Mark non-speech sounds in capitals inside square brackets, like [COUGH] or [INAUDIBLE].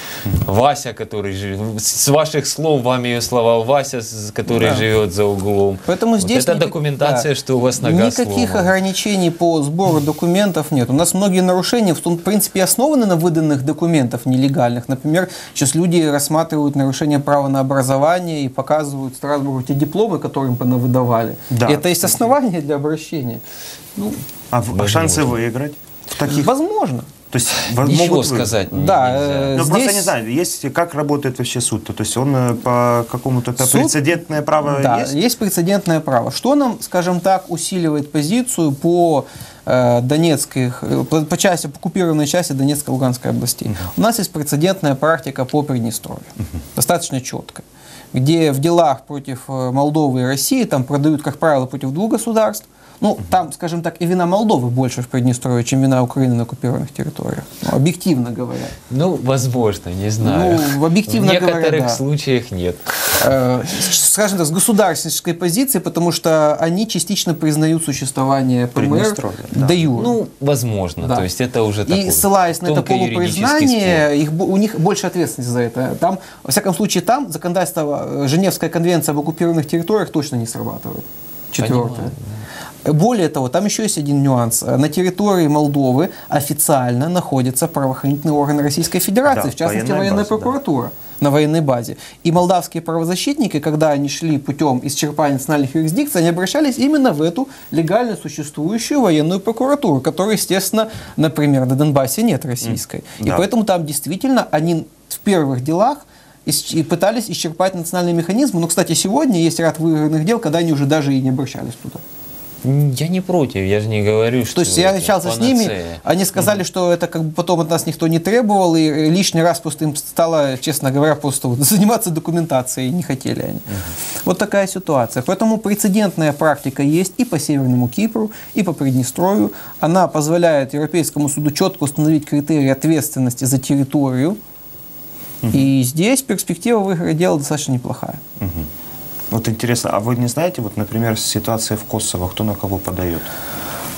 Вася, который живет, с ваших слов вам ее сломал Вася, с- который Да. живет за углом. Поэтому Вот здесь это никак- документация, да. что у вас нога Никаких сломана. ограничений по сбору документов нет. У нас многие нарушения, в том, в принципе, основаны на выданных документах нелегальных. Например, сейчас люди рассматривают нарушение права на образование и показывают Страсбургу те дипломы, которые им выдавали. Да. И это есть основание для обращения. Ну, А, а шансы выиграть в таких... возможно. То есть [SIGHS] Ничего могут сказать Да, нельзя. э, Ну, просто здесь- не знаю, есть, как работает вообще суд. То есть он э, по какому-то Суд- прецедентное право Да, есть? есть прецедентное право. Что нам, скажем так, усиливает позицию по э, Донецкой, э, по, по части, по оккупированной части Донецкой и Луганской областей? У нас есть прецедентная практика по Приднестровью, достаточно четкая, где в делах против Молдовы и России там продают, как правило, против двух государств. Ну, там, скажем так, и вина Молдовы больше в Приднестровье, чем вина Украины на оккупированных территориях. Ну, объективно говоря. Ну, возможно, не знаю. Ну, объективно В говоря, некоторых да. случаях нет. э, скажем так, с государственной позиции, потому что они частично признают существование ПМР Приднестровья, да. де юре. Ну, возможно. Да. То есть это уже такой и ссылаясь на это полупризнание, их, у них больше ответственности за это. Там, во всяком случае, там законодательство, э, Женевская конвенция об оккупированных территориях точно не срабатывает. Четвертое. Понимаю, Более того, там еще есть один нюанс. На территории Молдовы официально находятся правоохранительные органы Российской Федерации, Да, в частности военная военная база, да. прокуратура на военной базе. И молдавские правозащитники, когда они шли путем исчерпания национальных юрисдикций, они обращались именно в эту легально существующую военную прокуратуру, которой, естественно, например, на Донбассе нет российской. И да. поэтому там действительно они в первых делах и пытались исчерпать национальные механизмы. Но, кстати, сегодня есть ряд выигранных дел, когда они уже даже и не обращались туда. Я не против, я же не говорю, что То есть я общался с ними, они сказали, что это как бы потом от нас никто не требовал, и лишний раз просто им стало, честно говоря, просто вот [LAUGHS] заниматься документацией не хотели они. Вот такая ситуация. Поэтому прецедентная практика есть и по Северному Кипру, и по Приднестровью. Она позволяет Европейскому суду четко установить критерии ответственности за территорию. И здесь перспектива выиграть дело достаточно неплохая. Вот интересно, а вы не знаете, вот, например, ситуация в Косово, кто на кого подает?